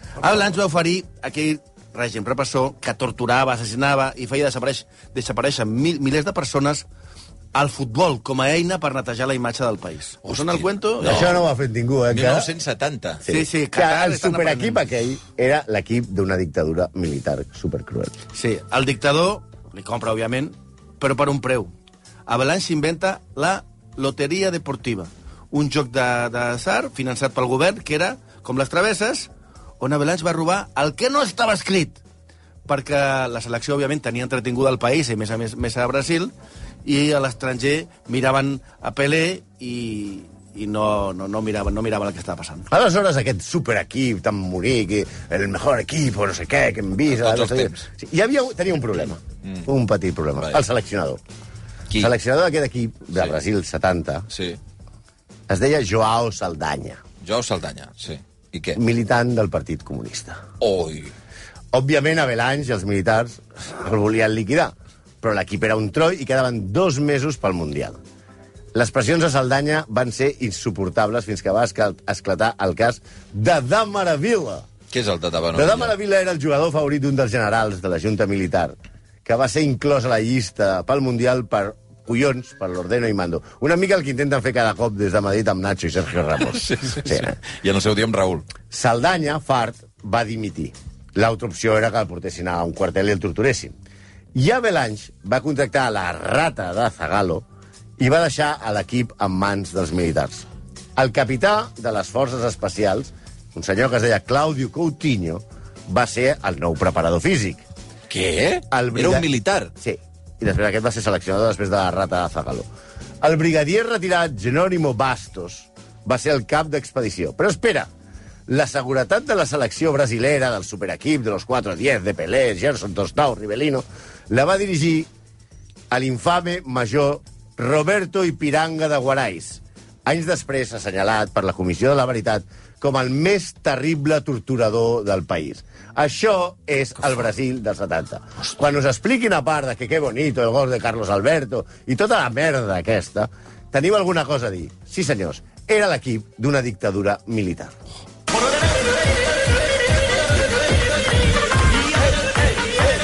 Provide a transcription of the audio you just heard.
A Belange va oferir aquell règim repressor que torturava, assassinava i feia desaparèixer, desaparèixer mil, milers de persones al futbol com a eina per netejar la imatge del país. Us sona el cuento? No. Això no ho ha fet ningú, eh? encara? 1970. Sí, sí, que Qatar el estan superequip aprenent. aquell era l'equip d'una dictadura militar supercruel. Sí, el dictador li compra, òbviament, però per un preu. Avalanche s'inventa la Loteria Deportiva, un joc de- d'atzar finançat pel govern que era com les travesses, on Avalanche va robar el que no estava escrit, perquè la selecció, òbviament, tenia entretinguda el país, i més a més, més a Brasil, i a l'estranger miraven a Pelé i, i no, no, no, miraven, no miraven el que estava passant. Aleshores, aquest superequip tan bonic, i el millor equip, o no sé què, que hem vist... Tots no els sé què. temps. Sí, hi havia, tenia un problema, mm. un petit problema, Vale. el seleccionador. Qui? El seleccionador d'aquest equip de Sí. sí. Brasil 70 Sí. es deia Joao Saldanha, Joao Saldanya, sí. I Mm. què? militant del Partit Comunista. Oi. Òbviament, a Belange i els militars el volien liquidar, però l'equip era un troi i quedaven dos mesos pel Mundial. Les pressions a Saldanya van ser insuportables fins que va escla- esclatar el cas de Damaravila. Què és el de De Tabanovilla? Damaravila era el jugador favorit d'un dels generals de la Junta Militar, que va ser inclòs a la llista pel Mundial per collons, per l'ordeno i mando. Una mica el que intenten fer cada cop des de Madrid amb Nacho i Sergio Ramos. Sí, sí, sí. eh? I en el seu dia amb Raül. Saldanya, fart, va dimitir. L'altra opció era que el portessin a un quartel i el torturessin. I a Belange va contractar la rata de Zagalo i va deixar a l'equip en mans dels militars. El capità de les forces especials, un senyor que es deia Claudio Coutinho, va ser el nou preparador físic. Què? El Era brigadier- un militar. Sí, i després aquest va ser seleccionador després de la rata de Zagaló. El brigadier retirat Genónimo Bastos va ser el cap d'expedició. Però espera, la seguretat de la selecció brasilera, del superequip, de los 4-10, de Pelé, Gerson, Tostau, Rivelino, la va dirigir a l'infame major Roberto Ipiranga de Guarais, anys després assenyalat per la Comissió de la Veritat com el més terrible torturador del país. Això és el Brasil dels 70. Quan us expliquin a part de que que bonito el gol de Carlos Alberto i tota la merda aquesta, teniu alguna cosa a dir. Sí, senyors, era l'equip d'una dictadura militar.